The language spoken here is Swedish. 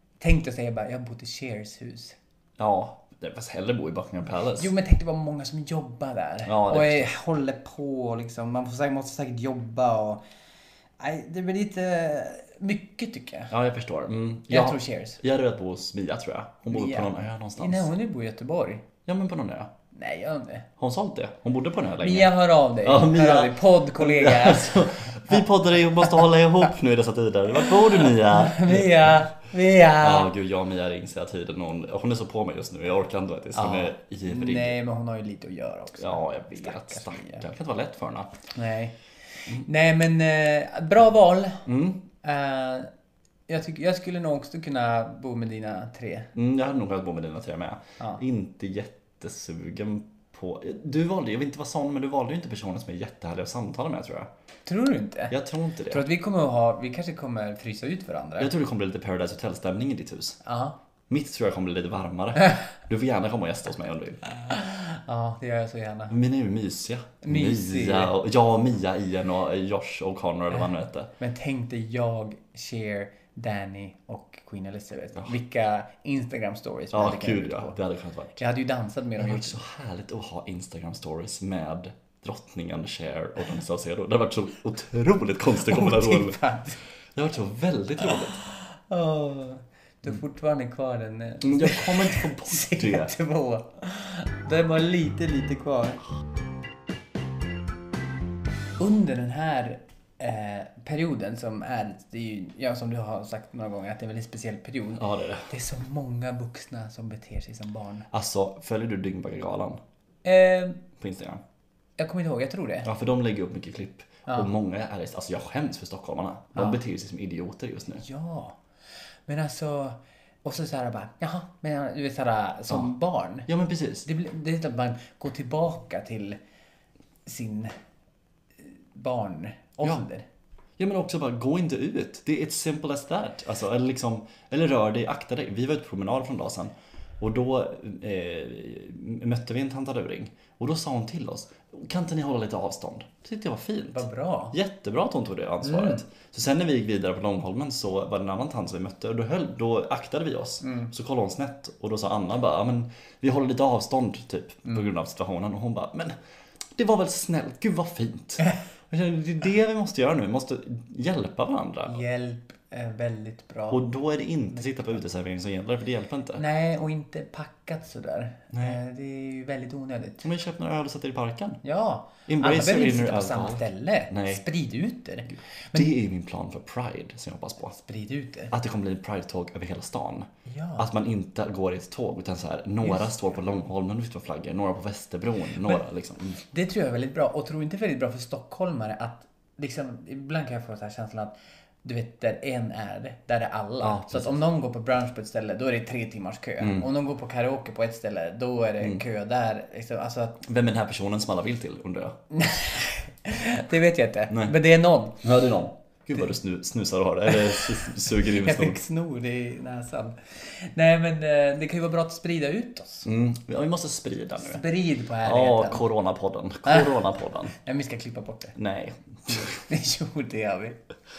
Tänk dig att säga bara, jag har bott i Cheers hus. Ja, det fast hellre bo i Buckingham Palace. Jo men tänk dig vad många som jobbar där. Ja, det och är, håller på och liksom. Man får, säkert- måste säkert jobba och. Nej, det blir lite mycket tycker jag. Ja, jag förstår. Mm. Jag Ja, tror Cheers. Jag hade velat bo hos Mia tror jag. Hon bodde Mia. på någon ö någonstans. Nej hon nu bor i Göteborg. Ja, men på någon ö. Nej gör inte. Har hon sålt det? Hon bodde på en ö länge. Mia hör av dig. Ja, Mia. Hör av dig. Poddkollega. Alltså, vi poddare ju måste hålla ihop nu i dessa tider. Vart bor du Mia? Mia. Mia. Ja, gud jag och Mia rings hela tiden. Hon, hon är så på mig just nu. Jag orkar inte faktiskt. Hon är ivrig. Nej men hon har ju lite att göra också. Ja, jag vet. Stackars Stackarn. Mia. Det kan inte vara lätt för henne. Nej. Mm. Nej men eh, bra val. Eh, jag, tycker- jag skulle nog också kunna bo med dina tre. Mm, jag hade nog velat bo med dina tre med. Ja. Inte jättesugen på... Du valde, jag vill inte vara sån, men du valde ju inte personer som är jättehärliga att samtala med tror jag. Tror du inte? Jag tror inte det. Tror att vi kommer att ha, vi kanske kommer frysa ut varandra? Jag tror det kommer bli lite Paradise Hotel-stämning i ditt hus. Ja. Mitt tror jag kommer bli lite varmare. Du får gärna komma och gästa hos mig om du vill. Ja, det gör jag så gärna. Mina är ju mysiga. Mysig. Mia och, jag och Mia, Ian och Josh och Connor eller vad han nu hette. Men tänk dig jag, Cher, Danny och Queen Elizabeth. Vilka Instagram stories vi Ja, hade kunnat gud ut ja. på. Det hade kunnat vara. Jag hade ju dansat med Det dem. hade varit så härligt att ha Instagram stories med drottningen Cher och Danny Saucedo. Det hade varit så otroligt konstig kombination. Otippat. Det har varit så väldigt roligt. Åh, Du har fortfarande kvar den eh, Mm, Jag kommer inte få bort det. C2. Det är bara lite, lite kvar. Under den här eh, perioden som är, det är ju, ja, som du har sagt några gånger, att det är en väldigt speciell period. Ja, det är det. Det är så många vuxna som beter sig som barn. Alltså, följer du Dyngbaggegalan Eh, på Instagram? jag kommer inte ihåg, jag tror det. Ja, för de lägger upp mycket klipp. Och många är alltså jag skäms för stockholmarna. De beter sig som idioter just nu. Ja. Men alltså, och så såhär bara, jaha, men du vet såhär som barn. Ja, men precis. Det, blir- det är inte att man går tillbaka till sin eh, barnålder. Ja, men också bara, gå inte ut. Det är it's simple as that. Alltså, eller, liksom, eller rör dig, akta dig. Vi var ute på promenad för en dag sedan. Och då eh, mötte vi en tantaruring. Och då sa hon till oss, kan inte ni hålla lite avstånd? Det tyckte jag var fint. Vad bra. Jättebra att hon tog det ansvaret. Så sen när vi gick vidare på Långholmen så var det en annan tant som vi mötte och då, höll, då aktade vi oss. Så kollade hon snett och då sa Anna bara, "Ja, men vi håller lite avstånd typ på grund av situationen. Och hon bara, men det var väl snällt, gud vad fint. Jag kände, Det är det vi måste göra nu, vi måste hjälpa varandra. Hjälp är väldigt bra. Och då är det inte sitta på uteservering som gäller, för det hjälper inte. Nej, och inte packat sådär. Nej. Det är ju väldigt onödigt. Om vi köper några öl och sätter i parken. Ja, Embrace alla behöver your inte inner sitta på samma alcohol. ställe. Nej. Sprid ut det. Det är min plan för Pride som jag hoppas på. Sprid ut det. Att det kommer bli en Pride-tåg över hela stan. Ja. Att man inte går i ett tåg utan så här, några står på Långholmen och viftar med flaggor, några på Västerbron, några liksom. Mm. Det tror jag är väldigt bra. Och tror inte väldigt bra för stockholmare att liksom, ibland kan jag få så här känslan att du vet, där en är, där är alla. så att om någon går på brunch på ett ställe, då är det tre timmars kö. Mm. Om någon går på karaoke på ett ställe, då är det kö där. Liksom, alltså att Vem är den här personen som alla vill till undrar jag? Det vet jag inte. Men det är någon. Ja, det är någon. Gud vad du snu, snusar och har det, eller s- suger i min Jag snor. fick snor i näsan. Nej men eh, det kan ju vara bra att sprida ut oss. Mm. Ja, vi måste sprida nu. Sprid på Ja, härligheten. Coronapodden. Coronapodden. Nej, men vi ska klippa bort det. Nej. jo, det gör vi.